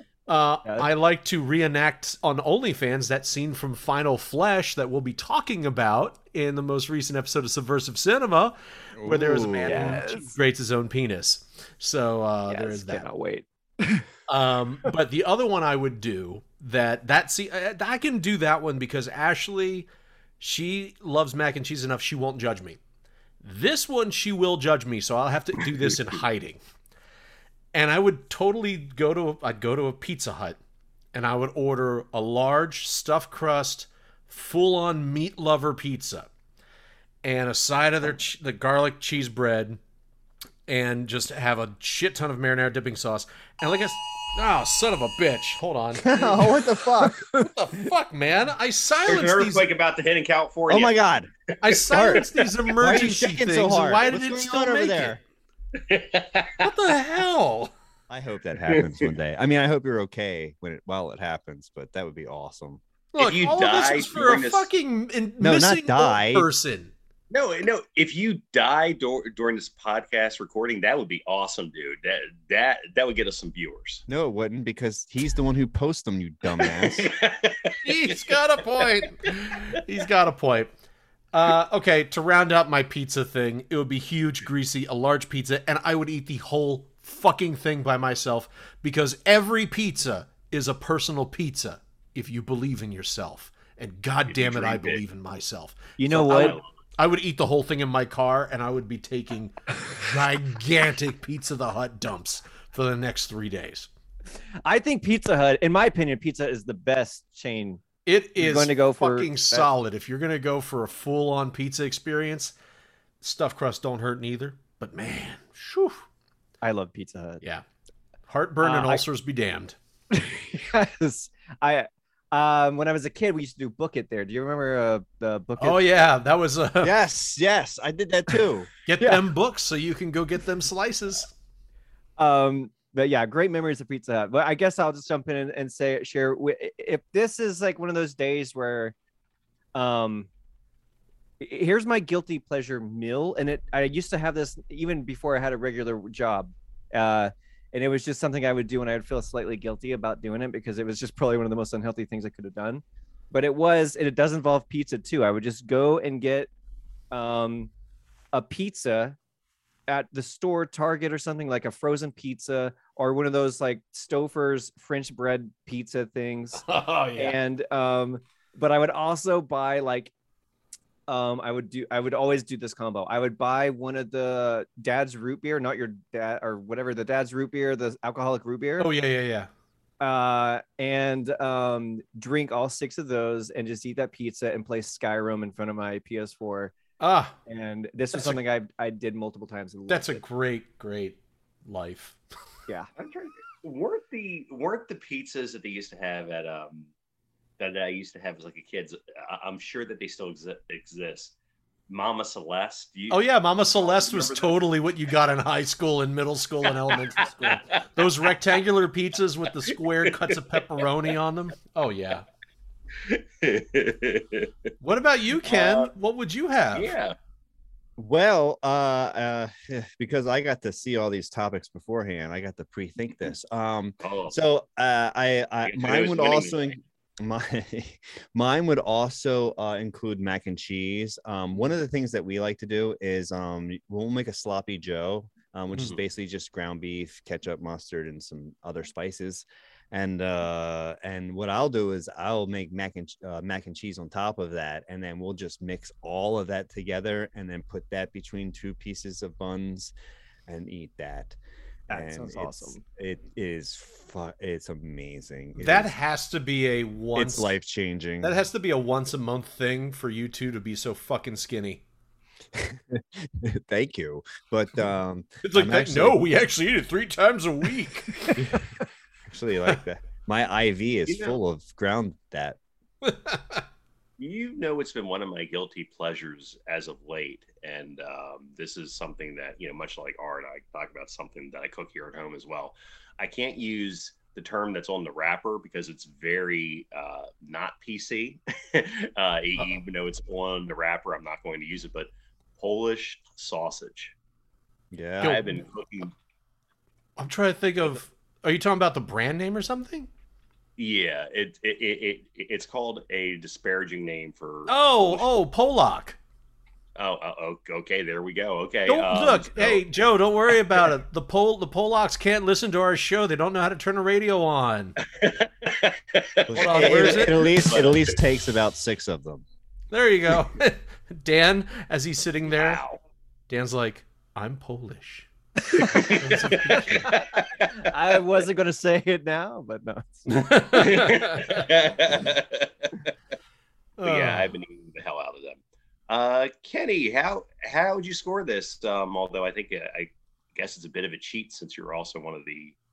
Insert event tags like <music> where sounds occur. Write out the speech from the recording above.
Uh. I like to reenact on OnlyFans that scene from Final Flesh that we'll be talking about in the most recent episode of Subversive Cinema, where there is a man who Yes. creates his own penis. So uh, there Yes, is that. Cannot wait. <laughs> Um, but the other one I would do that that see I I can do that one because Ashley, she loves mac and cheese enough she won't judge me. This one she will judge me, so I'll have to do this in <laughs> hiding. And I would totally go to I'd go to a Pizza Hut, and I would order a large stuffed crust, full on meat lover pizza, and a side of their the garlic cheese bread, and just have a shit ton of marinara dipping sauce. And like I, s- oh son of a bitch, hold on, <laughs> oh, what the fuck? <laughs> what the fuck, man? I There's silenced an these. earthquake about to hit in California. Oh my God! I silenced these Why are you emergency shaking things. so and hard? why did What's it going still on over make there? it? What the hell? I hope that happens one day. I mean, I hope you're okay when it while it happens, but that would be awesome. Look, you all die of this was for a this- fucking in- No, missing old die. person. No, no. If you die dur- during this podcast recording, that would be awesome, dude. That that that would get us some viewers. No, it wouldn't because he's the one who posts them. You <laughs> dumbass. He's got a point. He's got a point. Uh, okay, to round out my pizza thing, it would be huge, greasy, a large pizza, and I would eat the whole fucking thing by myself because every pizza is a personal pizza if you believe in yourself. And god If you damn it, I dream big. believe in myself. You know I what? would, I would eat the whole thing in my car, and I would be taking gigantic Pizza the Hut dumps for the next three days. I think Pizza Hut, in my opinion, Pizza is the best chain. It You're going to go for fucking solid. If you're going to go for a full on pizza experience, stuffed crust don't hurt neither. But man, shoo, I love Pizza Hut. yeah, heartburn and Uh, I- ulcers be damned. <laughs> yes, I um when I was a kid, we used to do book it there. Do you remember uh, the book it? Oh yeah, that was uh, <laughs> yes, yes, I did that too. get Yeah. them books so you can go get them slices. Um, but yeah, great memories of Pizza Hut. But I guess I'll just jump in and, and say share if this is like one of those days where, um, here's my guilty pleasure meal and it i used to have this even before i had a regular job uh and it was just something i would do and i would feel slightly guilty about doing it because it was just probably one of the most unhealthy things i could have done but it was and it does involve pizza too i would just go and get um a pizza at the store target or something like a frozen pizza or one of those like stouffer's french bread pizza things <laughs> Oh yeah. and um but i would also buy like um i would do i would always do this combo i would buy one of the dad's root beer not your dad or whatever the dad's root beer the alcoholic root beer Oh yeah, yeah, yeah. uh and um drink all six of those and just eat that pizza and play skyrim in front of my ps4 Ah, and this That's was something i i did multiple times and that's a it. great, great life. <laughs> Yeah, I'm trying. Weren't the weren't the pizzas that they used to have at um that I used to have as like a kid? I- I'm sure that they still exi- exist. Mama Celeste. You, Oh yeah, Mama Celeste was that? totally what you got in high school and middle school and elementary school. Those <laughs> rectangular pizzas with the square cuts of pepperoni on them. Oh yeah. <laughs> What about you, Ken? Uh, what would you have? yeah. Well, uh, uh, <sighs> because I got to see all these topics beforehand, I got to pre-think this. Um, Oh, so uh, I, I Yeah, mine would also today. in- <laughs> my <laughs> mine would also uh, include mac and cheese. Um, one of the things that we like to do is um, we'll make a sloppy Joe, um, which is Mhm. basically just ground beef, ketchup, mustard, and some other spices. And uh, and what I'll do is I'll make mac and uh, mac and cheese on top of that, and then we'll just mix all of that together, and then put that between two pieces of buns, and eat that. That And sounds it's- awesome. It is fu- It's amazing. It That is- has to be a once it's life changing. that has to be a once a month thing for you two to be so fucking skinny. <laughs> Thank you, but <laughs> um, It's like that, actually- no, we actually eat it three times a week. <laughs> actually like that. My IV <laughs> is You know- full of ground that. <laughs> you know it's been one of my guilty pleasures as of late and um, this is something that you know much like art i talk about something that i cook here at home as well i can't use the term that's on the wrapper because it's very uh, not pc <laughs> uh, even though it's on the wrapper i'm not going to use it but polish sausage Yeah, i've been cooking I'm trying to think of. Are you talking about the brand name or something? yeah it, it, it, it it's called a disparaging name for Oh, oh, Polak. oh, oh oh, okay there we go okay Don't um, look, so- hey Joe, don't worry <laughs> about it. The Pol the Polacks can't listen to our show. They don't know how to turn a radio on. <laughs> Hold on, it, where is it it? at least it at least takes about six of them. There you go. <laughs> Dan, as he's sitting there, Wow. Dan's like, I'm Polish. I wasn't going to say it now but no But <laughs> yeah. I've been eating the hell out of them. Uh, Kenny, how how would you score this? Um, although I think uh, I guess it's a bit of a cheat since you're also one of the